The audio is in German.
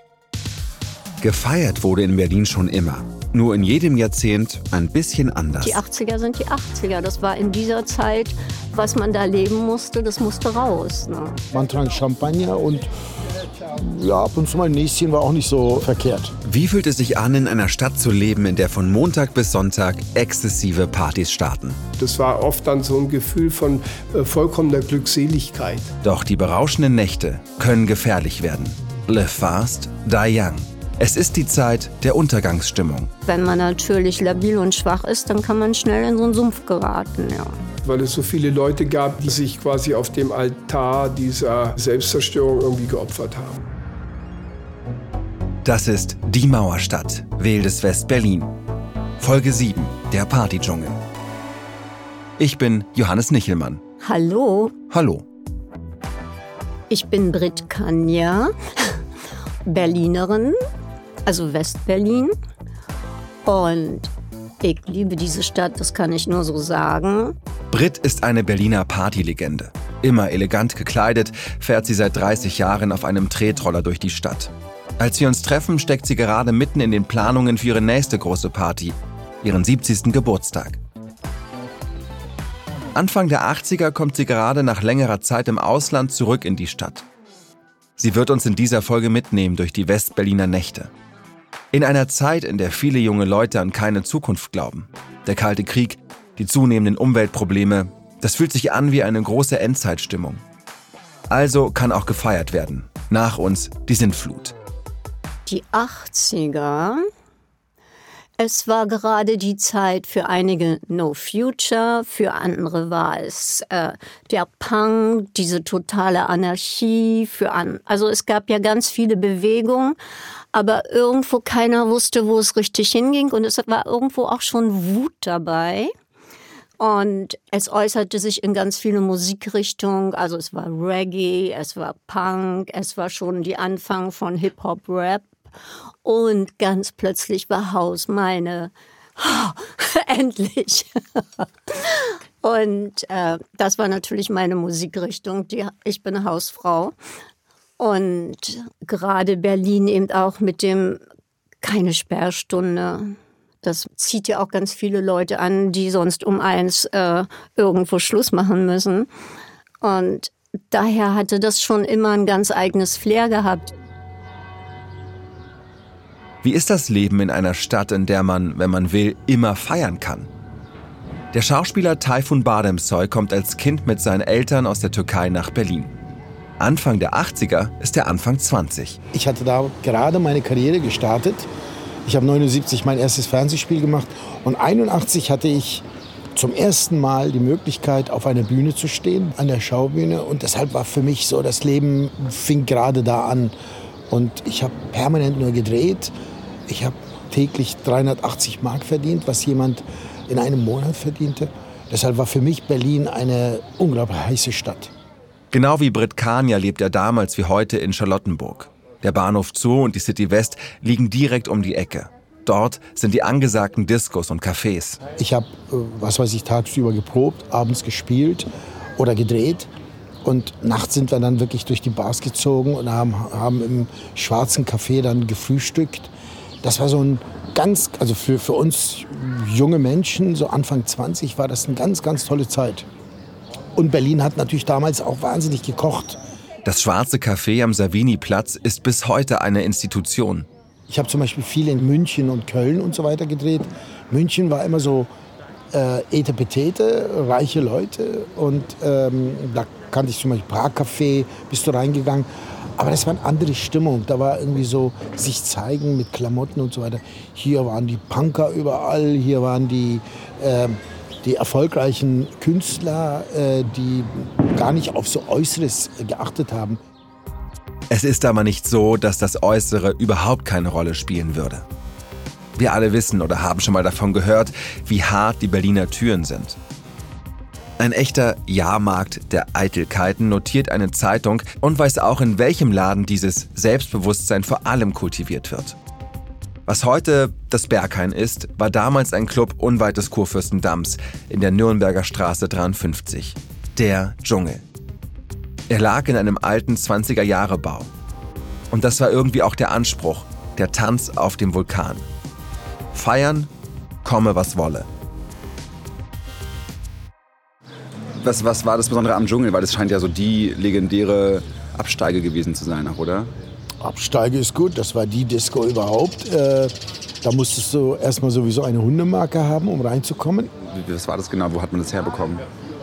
Gefeiert wurde in Berlin schon immer. Nur in jedem Jahrzehnt ein bisschen anders. Die 80er sind die 80er. Das war in dieser Zeit, was man da leben musste, das musste raus. Ne? Man trank Champagner und ja, ab und zu mal ein Näschen war auch nicht so verkehrt. Wie fühlt es sich an, in einer Stadt zu leben, in der von Montag bis Sonntag exzessive Partys starten? Das war oft dann so ein Gefühl von äh, vollkommener Glückseligkeit. Doch die berauschenden Nächte können gefährlich werden. Live fast, die young. Es ist die Zeit der Untergangsstimmung. Wenn man natürlich labil und schwach ist, dann kann man schnell in so einen Sumpf geraten. Ja. Weil es so viele Leute gab, die sich quasi auf dem Altar dieser Selbstzerstörung irgendwie geopfert haben. Das ist Die Mauerstadt, Wildes West-Berlin. Folge 7, der Partydschungel. Ich bin Johannes Nichelmann. Hallo, Hallo. ich bin Brit Kanja, Berlinerin, also Westberlin. Und ich liebe diese Stadt, das kann ich nur so sagen. Brit ist eine Berliner Partylegende. Immer elegant gekleidet, fährt sie seit 30 Jahren auf einem Tretroller durch die Stadt. Als wir uns treffen, steckt sie gerade mitten in den Planungen für ihre nächste große Party, ihren 70. Geburtstag. Anfang der 80er kommt sie gerade nach längerer Zeit im Ausland zurück in die Stadt. Sie wird uns in dieser Folge mitnehmen durch die Westberliner Nächte. In einer Zeit, in der viele junge Leute an keine Zukunft glauben. Der Kalte Krieg, die zunehmenden Umweltprobleme, das fühlt sich an wie eine große Endzeitstimmung. Also kann auch gefeiert werden. Nach uns die Sintflut. Die 80er. Es war gerade die Zeit für einige No Future, für andere war es äh, der Punk, diese totale Anarchie. Für an also es gab ja ganz viele Bewegungen, aber irgendwo keiner wusste, wo es richtig hinging und es war irgendwo auch schon Wut dabei. Und es äußerte sich in ganz viele Musikrichtungen. Also es war Reggae, es war Punk, es war schon die Anfang von Hip-Hop-Rap. Und ganz plötzlich war Haus meine, endlich. Und äh, das war natürlich meine Musikrichtung. Die, ich bin Hausfrau. Und gerade Berlin eben auch mit dem keine Sperrstunde. Das zieht ja auch ganz viele Leute an, die sonst um eins äh, irgendwo Schluss machen müssen. Und daher hatte das schon immer ein ganz eigenes Flair gehabt. Wie ist das Leben in einer Stadt, in der man, wenn man will, immer feiern kann? Der Schauspieler Tayfun Bademsoy kommt als Kind mit seinen Eltern aus der Türkei nach Berlin. Anfang der 80er ist er Anfang 20. Ich hatte da gerade meine Karriere gestartet. Ich habe 79 mein erstes Fernsehspiel gemacht und 81 hatte ich zum ersten Mal die Möglichkeit, auf einer Bühne zu stehen, an der Schaubühne. Und deshalb war für mich so, das Leben fing gerade da an. Und ich habe permanent nur gedreht. Ich habe täglich 380 Mark verdient, was jemand in einem Monat verdiente. Deshalb war für mich Berlin eine unglaublich heiße Stadt. Genau wie Britt Kania lebt er damals wie heute in Charlottenburg. Der Bahnhof Zoo und die City West liegen direkt um die Ecke. Dort sind die angesagten Diskos und Cafés. Ich habe, äh, was weiß ich, tagsüber geprobt, abends gespielt oder gedreht. Und nachts sind wir dann wirklich durch die Bars gezogen und haben, haben im schwarzen Café dann gefrühstückt. Das war so ein ganz, also für, für uns junge Menschen, so Anfang 20, war das eine ganz, ganz tolle Zeit. Und Berlin hat natürlich damals auch wahnsinnig gekocht. Das schwarze Café am Savini-Platz ist bis heute eine Institution. Ich habe zum Beispiel viel in München und Köln und so weiter gedreht. München war immer so äh, Etepetete, reiche Leute. Und ähm, da kannte ich zum Beispiel Prag-Café, bist du reingegangen. Aber das war eine andere Stimmung. Da war irgendwie so sich zeigen mit Klamotten und so weiter. Hier waren die Punker überall, hier waren die, äh, die erfolgreichen Künstler, äh, die gar nicht auf so Äußeres geachtet haben. Es ist aber nicht so, dass das Äußere überhaupt keine Rolle spielen würde. Wir alle wissen oder haben schon mal davon gehört, wie hart die Berliner Türen sind. Ein echter Jahrmarkt der Eitelkeiten notiert eine Zeitung und weiß auch, in welchem Laden dieses Selbstbewusstsein vor allem kultiviert wird. Was heute das Berghain ist, war damals ein Club unweit des Kurfürstendamms in der Nürnberger Straße 53. Der Dschungel. Er lag in einem alten 20er-Jahre-Bau. Und das war irgendwie auch der Anspruch, der Tanz auf dem Vulkan. Feiern, komme was wolle. Was, was war das Besondere am Dschungel? Weil das scheint ja so die legendäre Absteige gewesen zu sein, oder? Absteige ist gut, das war die Disco überhaupt. Äh, da musstest du erstmal sowieso eine Hundemarke haben, um reinzukommen. Was war das genau? Wo hat man das herbekommen?